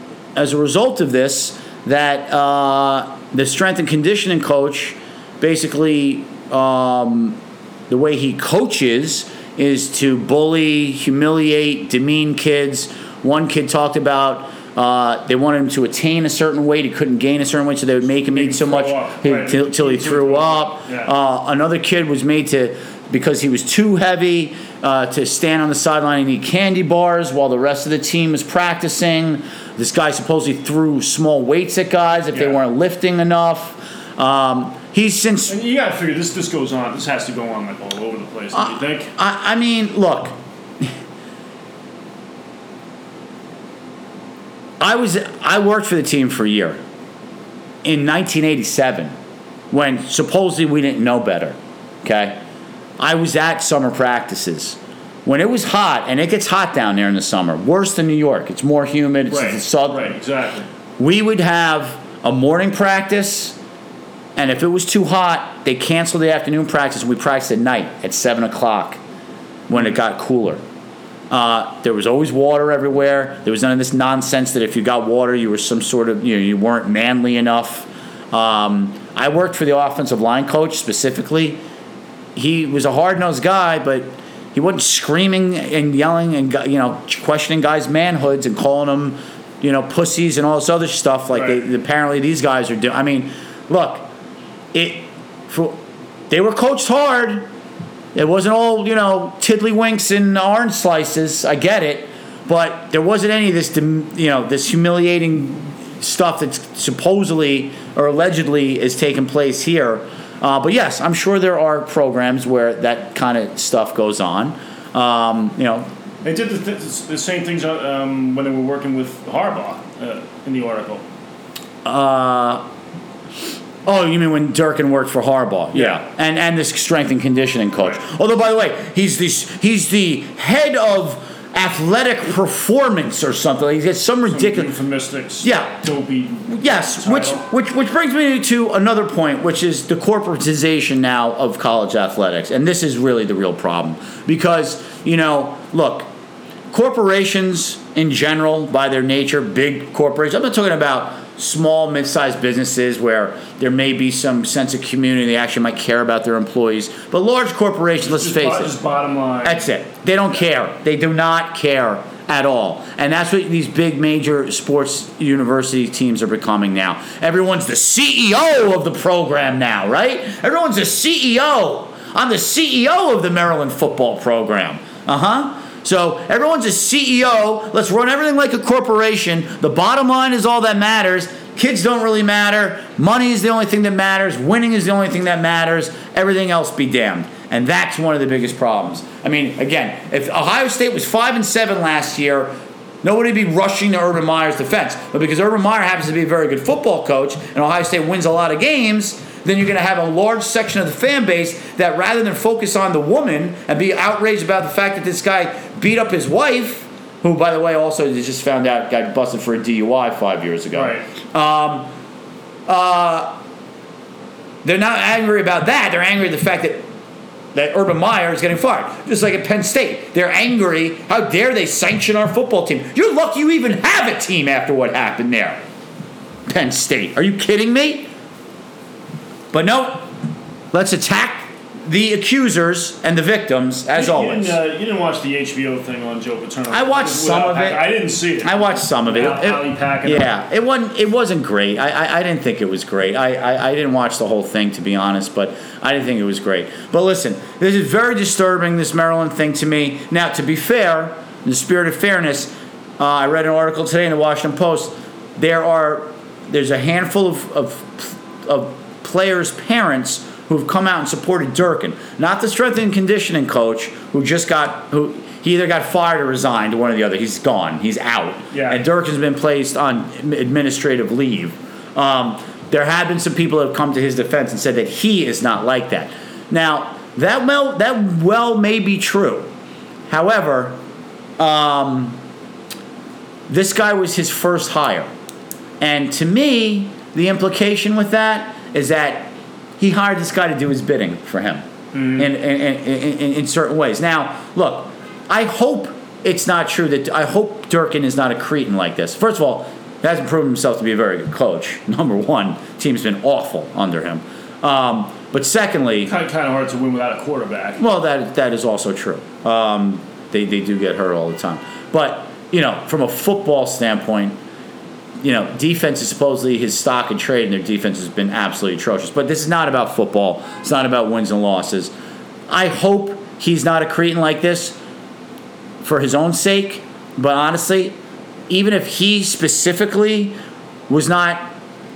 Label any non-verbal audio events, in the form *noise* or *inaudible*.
as a result of this that uh, the strength and conditioning coach basically um, the way he coaches is to bully, humiliate, demean kids. One kid talked about uh, they wanted him to attain a certain weight. He couldn't gain a certain weight, so they would make him Make eat him so throw much up, he- right. till, till he Make him threw throw up. up, yeah. Uh, another kid was made to because he was too heavy uh, to stand on the sideline and eat candy bars while the rest of the team was practicing. This guy supposedly threw small weights at guys if they Yeah. weren't lifting enough. Um, he's since And you gotta figure this. This goes on. This has to go on like all over the place. Don't Uh, you think? I, I mean, look. I was I worked for the team for a year in 1987 when supposedly we didn't know better. Okay? I was at summer practices. When it was hot, and it gets hot down there in the summer, worse than New York. It's more humid, it's, Right. it's salt, Right. Exactly. we would have a morning practice, and if it was too hot, they canceled the afternoon practice. and We practiced at night at seven o'clock when it got cooler. Uh, there was always water everywhere. There was none of this nonsense that if you got water, you were some sort of you know you weren't manly enough. Um, I worked for the offensive line coach specifically. He was a hard nosed guy, but he wasn't screaming and yelling and you know questioning guys' manhoods and calling them you know pussies and all this other stuff like Right. they, apparently these guys are doing. I mean, look, it for they were coached hard. It wasn't all you know tiddlywinks and orange slices. I get it, but there wasn't any of this dem- you know this humiliating stuff that's supposedly or allegedly is taking place here. Uh, but yes, I'm sure there are programs where that kind of stuff goes on. Um, you know, They did the, th- the same things um, when they were working with Harbaugh uh, in the article. Oh, you mean when Durkin worked for Harbaugh? Yeah. and and this strength and conditioning coach. Right. Although, by the way, he's this he's the head of athletic performance or something. He gets some ridiculous. Euphemistics. Yeah. Dopey. Yes, title. which which which brings me to another point, which is the corporatization now of college athletics, and this is really the real problem because you know, look, corporations in general, by their nature, big corporations. I'm not talking about small, mid-sized businesses where there may be some sense of community. They actually might care about their employees, but large corporations. Let's Just, face bo- it. just bottom line. That's it. They don't care. They do not care at all. And that's what these big major sports university teams are becoming now. Everyone's the CEO of the program now, right? Everyone's the CEO. I'm the CEO of the Maryland football program. Uh huh. So everyone's a CEO. Let's run everything like a corporation. The bottom line is all that matters. Kids don't really matter. Money is the only thing that matters. Winning is the only thing that matters. Everything else be damned. And that's one of the biggest problems. I mean, again, if Ohio State was five and seven last year, nobody would be rushing to Urban Meyer's defense. But because Urban Meyer happens to be a very good football coach and Ohio State wins a lot of games, then you're going to have a large section of the fan base that rather than focus on the woman and be outraged about the fact that this guy beat up his wife, who, by the way, also they just found out got busted for a DUI five years ago. Right. They're not angry about that. They're angry at the fact that that Urban Meyer is getting fired. Just like at Penn State, they're angry. How dare they sanction our football team? You're lucky you even have a team after what happened there. Penn State, are you kidding me? But no, let's attack the accusers and the victims as you, always. You didn't, uh, you didn't watch the HBO thing on Joe Paterno. I watched some of it. I didn't see it. I watched some of it. Al- It- Ally Packer. yeah, it wasn't. It wasn't great. I, I, I didn't think it was great. I, I, I didn't watch the whole thing to be honest, but I didn't think it was great. But listen, this is very disturbing. This Maryland thing to me. Now, to be fair, in the spirit of fairness, uh, I read an article today in the Washington Post. There are there's a handful of, of of players' parents who have come out and supported Durkin, not the strength and conditioning coach who just got who he either got fired or resigned, one or the other. He's gone. He's out. Yeah. And Durkin's been placed on administrative leave. Um, there have been some people that have come to his defense and said that he is not like that. Now that well that well may be true. However, um, this guy was his first hire. And to me, the implication with that is that he hired this guy to do his bidding for him in, in, in, in, in certain ways. Now, look, I hope it's not true that I hope Durkin is not a cretin like this. First of all, he hasn't proven himself to be a very good coach. *laughs* Number one, team's been awful under him. Um, but secondly, Kind of, kind of hard to win without a quarterback. well, that that is also true. Um, they they do get hurt all the time, but you know, from a football standpoint, you know, defense is supposedly his stock and trade, and their defense has been absolutely atrocious. But this is not about football. It's not about wins and losses. I hope he's not a cretin like this for his own sake. But honestly, even if he specifically was not